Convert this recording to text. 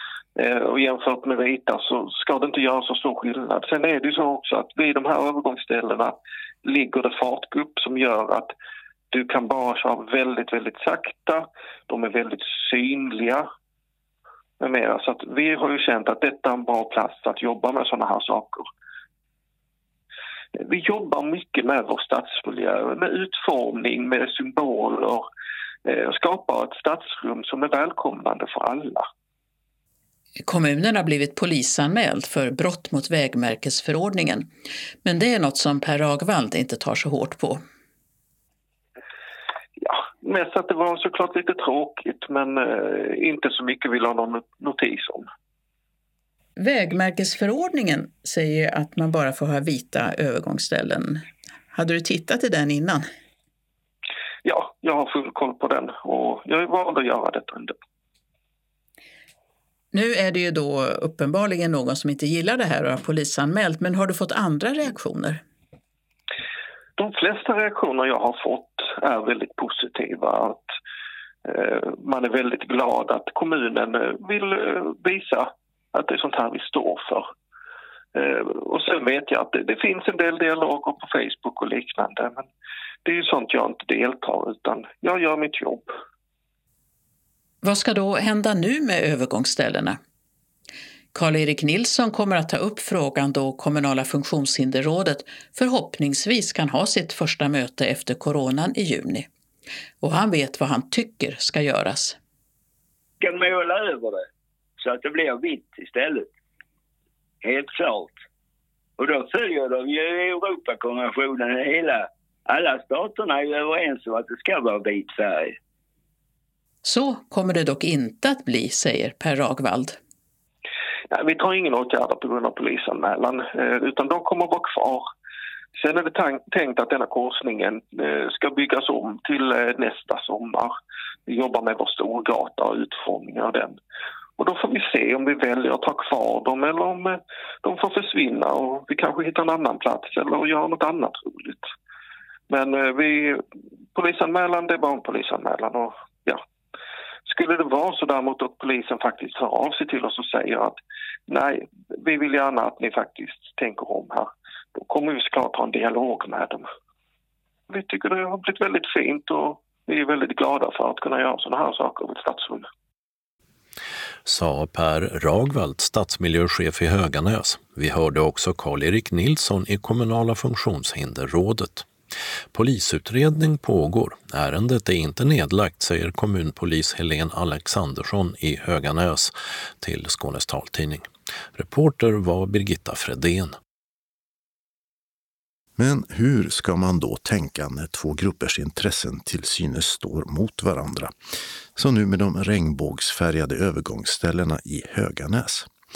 Eh, och jämfört med vita så ska det inte göra så stor skillnad. Sen är det ju så också att vid de här övergångsställena ligger det fartgupp som gör att du kan bara köra väldigt, väldigt sakta. De är väldigt synliga med mera. Så att vi har ju känt att detta är en bra plats att jobba med sådana här saker. Vi jobbar mycket med vår stadsmiljö, med utformning, med symboler eh, och skapar ett stadsrum som är välkomnande för alla. Kommunen har blivit polisanmäld för brott mot vägmärkesförordningen. Men det är något som Per Ragvald inte tar så hårt på. Mest att det var såklart lite tråkigt men eh, inte så mycket vill ha någon notis om. Vägmärkesförordningen säger att man bara får ha vita övergångsställen. Hade du tittat i den innan? Ja, jag har full koll på den och jag är van att göra detta ändå. Nu är det ju då uppenbarligen någon som inte gillar det här och har polisanmält, men har du fått andra reaktioner? De flesta reaktioner jag har fått är väldigt positiva. Att eh, man är väldigt glad att kommunen eh, vill eh, visa att det är sånt här vi står för. Och sen vet jag att det, det, finns en del dialoger på Facebook och liknande men det är ju sånt jag inte deltar utan jag gör mitt jobb. Vad ska då hända nu med övergångsställena? Karl-Erik Nilsson kommer att ta upp frågan då kommunala funktionshinderrådet förhoppningsvis kan ha sitt första möte efter coronan i juni. Och han vet vad han tycker ska göras. Kan måla över det så att det blir vitt istället. Helt klart. Och då följer de ju Europakonventionen. Hela, alla staterna är ju överens om att det ska vara vit färg. Så kommer det dock inte att bli, säger Per Ragvald. Nej, vi tar ingen åtgärder på grund av polisanmälan, eh, utan de kommer att vara kvar. Sen är det tänkt att denna korsningen eh, ska byggas om till eh, nästa sommar. Vi jobbar med vår storgata och utformningen av den. Och då får vi se om vi väljer att ha kvar dem eller om de får försvinna och vi kanske hittar en annan plats eller gör något annat roligt. Men vi, polisanmälan, det är en polisanmälan. Och, ja. Skulle det vara så däremot att polisen faktiskt hör av sig till oss och säger att nej, vi vill gärna att ni faktiskt tänker om här. Då kommer vi såklart ha en dialog med dem. Vi tycker det har blivit väldigt fint och vi är väldigt glada för att kunna göra sådana här saker vid stadsrum. Sa Per Ragvald, stadsmiljöchef i Höganäs. Vi hörde också Karl-Erik Nilsson i kommunala funktionshinderrådet. Polisutredning pågår. Ärendet är inte nedlagt, säger kommunpolis Helen Alexandersson i Höganäs till Skånes taltidning. Reporter var Birgitta Fredén. Men hur ska man då tänka när två gruppers intressen till synes står mot varandra? Som nu med de regnbågsfärgade övergångsställena i Höganäs.